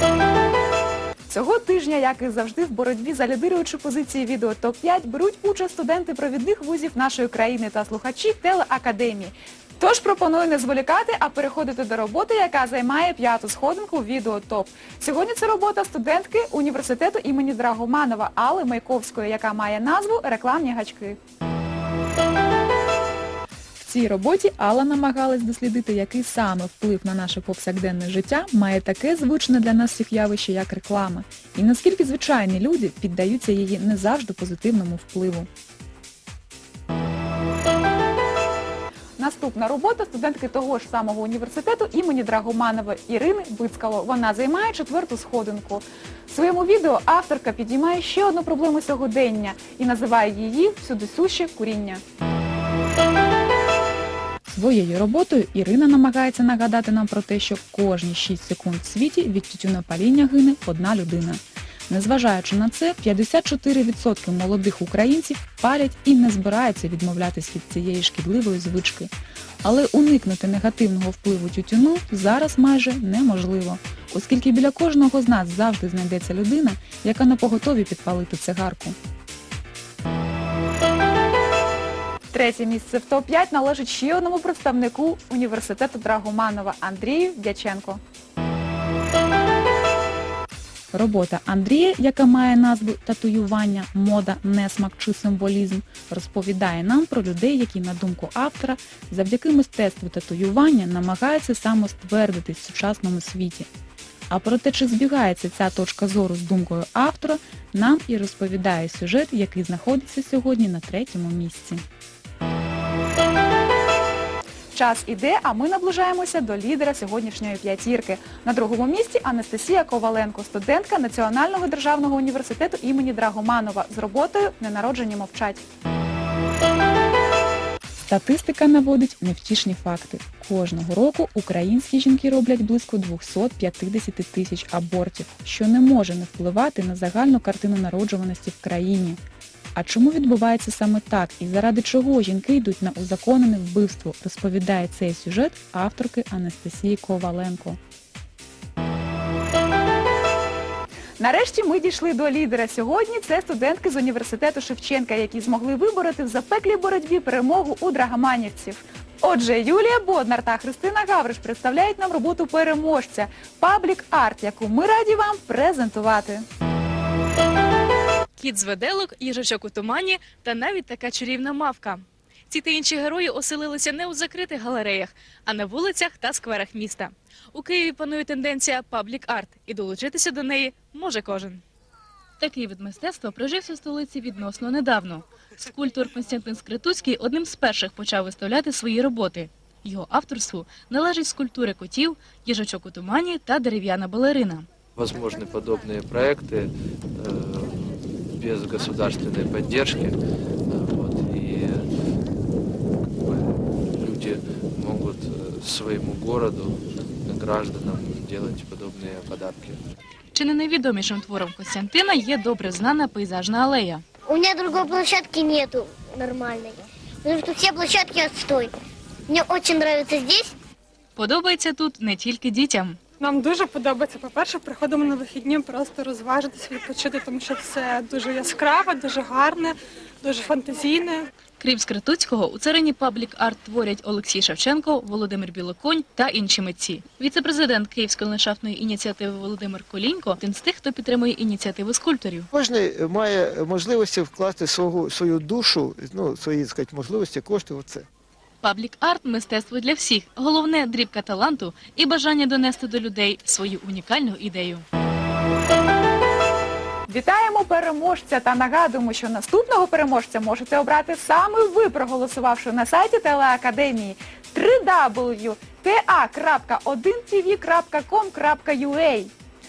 Цього тижня, як і завжди, в боротьбі за лідируючу позиції відео ТОП-5 беруть участь студенти провідних вузів нашої країни та слухачі телеакадемії. Тож пропоную не зволікати, а переходити до роботи, яка займає п'яту сходинку відео ТОП. Сьогодні це робота студентки університету імені Драгоманова Алли Майковської, яка має назву Рекламні гачки. В цій роботі Алла намагалась дослідити, який саме вплив на наше повсякденне життя має таке звичне для нас всіх явище, як реклама, і наскільки звичайні люди піддаються її не завжди позитивному впливу. Наступна робота студентки того ж самого університету імені Драгоманова Ірини Бицькало. Вона займає четверту сходинку. В своєму відео авторка підіймає ще одну проблему сьогодення і називає її всюдисуще куріння. Своєю роботою Ірина намагається нагадати нам про те, що кожні 6 секунд в світі від тютюнопаління гине одна людина. Незважаючи на це, 54% молодих українців палять і не збираються відмовлятись від цієї шкідливої звички. Але уникнути негативного впливу тютюну зараз майже неможливо, оскільки біля кожного з нас завжди знайдеться людина, яка на поготові підпалити цигарку. Третє місце в топ-5 належить ще одному представнику університету Драгоманова Андрію Дяченко. Робота Андрія, яка має назву татуювання, мода, несмак чи символізм, розповідає нам про людей, які, на думку автора, завдяки мистецтву татуювання намагаються самоствердитись в сучасному світі. А про те, чи збігається ця точка зору з думкою автора, нам і розповідає сюжет, який знаходиться сьогодні на третьому місці. Час іде, а ми наближаємося до лідера сьогоднішньої п'ятірки. На другому місці Анастасія Коваленко, студентка Національного державного університету імені Драгоманова з роботою Ненароджені мовчать. Статистика наводить невтішні факти. Кожного року українські жінки роблять близько 250 тисяч абортів, що не може не впливати на загальну картину народжуваності в країні. А чому відбувається саме так і заради чого жінки йдуть на узаконене вбивство, розповідає цей сюжет авторки Анастасії Коваленко. Нарешті ми дійшли до лідера сьогодні. Це студентки з університету Шевченка, які змогли вибороти в запеклій боротьбі перемогу у драгоманівців. Отже, Юлія Боднар та Христина Гавриш представляють нам роботу переможця Паблік Арт, яку ми раді вам презентувати кіт з веделок, їжачок у тумані та навіть така чарівна мавка. Ці та інші герої оселилися не у закритих галереях, а на вулицях та скверах міста. У Києві панує тенденція паблік арт, і долучитися до неї може кожен. Такий вид мистецтва прижився в столиці відносно недавно. Скульптор Константин Скритуцький одним з перших почав виставляти свої роботи. Його авторству належить скульптури котів, їжачок у тумані та дерев'яна балерина. Возможны подобные проекты е, без государственной поддержки. Вот, и как бы, люди могут э, своему городу, гражданам делать подобные подарки. Чи не найвідомішим твором Костянтина є добре знана пейзажна алея? У мене другої площадки нету нормальной, потому что все площадки отстой. Мне очень нравится здесь. Подобається тут не тільки дітям. Нам дуже подобається. По-перше, приходимо на вихідні просто розважитися, відпочити, тому що це дуже яскраве, дуже гарне, дуже фантазійне. Крім Скритуцького, у царині паблік арт творять Олексій Шевченко, Володимир Білоконь та інші митці. Віце-президент Київської ландшафтної ініціативи Володимир Колінько один з тих, хто підтримує ініціативу скульпторів. Кожен має можливості вкласти свого, свою душу, ну, свої так сказати, можливості, кошти в це. Паблік арт мистецтво для всіх. Головне дрібка таланту і бажання донести до людей свою унікальну ідею. Вітаємо переможця та нагадуємо, що наступного переможця можете обрати саме ви, проголосувавши на сайті телеакадемії www.ta.1tv.com.ua.